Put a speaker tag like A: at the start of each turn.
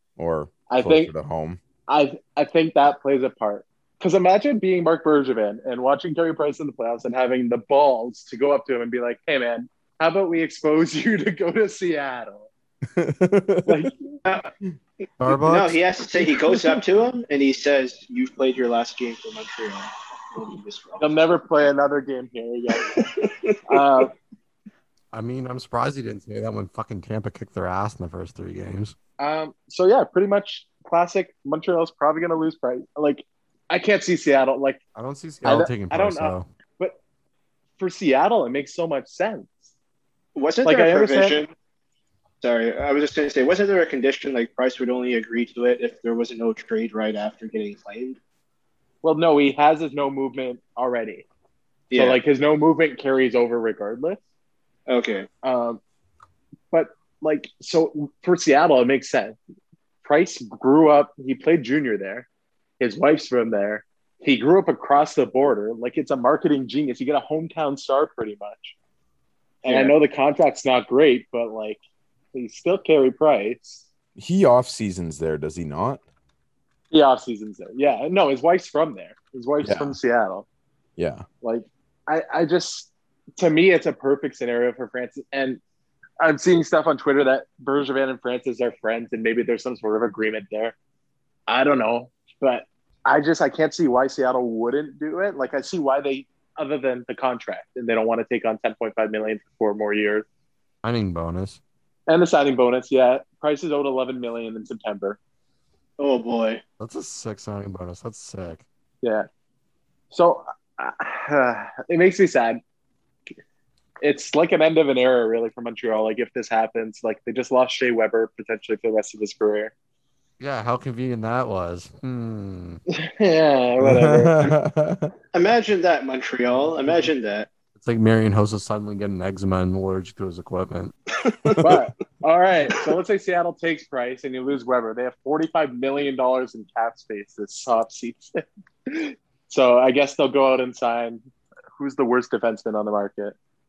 A: or
B: I
A: closer
B: think
A: to home.
B: I I think that plays a part. Because imagine being Mark Bergevin and watching Carey Price in the playoffs and having the balls to go up to him and be like, "Hey, man, how about we expose you to go to Seattle?" Like,
C: Starbucks.
D: No, he has to say he goes up to him and he says, "You've played your last game for Montreal." We'll do this
B: "You'll
D: one."
B: never play another game here again." uh,
C: I mean, I'm surprised he didn't say that when fucking Tampa kicked their ass in the first three games.
B: um, so yeah, pretty much classic. Montreal's probably going to lose Price. Like, I can't see Seattle. Like
C: I don't see Seattle
B: don't-
C: taking
B: I don't
C: Price
B: know.
C: though.
B: for Seattle, it makes so much sense.
D: Wasn't
B: Like,
D: there
B: I
D: a
B: understand-
D: provision? Sorry, I was just going to say, wasn't there a condition like Price would only agree to it if there was no trade right after getting claimed?
B: Well, no, he has his no movement already.
D: Yeah.
B: So like his no movement carries over regardless.
D: okay.
B: Um, but like, so for Seattle, it makes sense. Price grew up, he played junior there. His wife's from there. He grew up across the border. Like, it's a marketing genius. You get a hometown star pretty much. And I
D: Yeah.
B: know the contract's not great, but like, he still carry Price.
A: he off seasons there, does he not?
B: The offseason's there. Yeah. No, his wife's from there. His wife's
A: Yeah.
B: from Seattle.
A: Yeah.
B: Like, I, I just, to me, it's a perfect scenario for Francis. And I'm seeing stuff on Twitter that Bergevin and Francis are friends, and maybe there's some sort of agreement there. I don't know, but I just I can't see why Seattle wouldn't do it. Like I see why they, other than the contract, and they don't want to take on 10.5 million for four more years
C: Signing bonus.
B: and the signing bonus. Yeah, Price is owed 11 million in September.
D: Oh boy.
C: That's a sick signing bonus. That's sick.
B: Yeah. So uh, it makes me sad. It's like an end of an era, really, for Montreal. Like if this happens, like they just lost Shea Weber potentially for the rest of his career.
C: Yeah, how convenient that was. Hmm.
B: yeah, whatever.
D: Imagine that, Montreal. Imagine that.
C: It's like Marion Hosa suddenly getting eczema and allergic to his equipment.
B: but all right, so let's say Seattle takes Price and you lose Weber. They have forty-five million dollars in cap space this offseason. so I guess they'll go out and sign who's the worst defenseman on the market,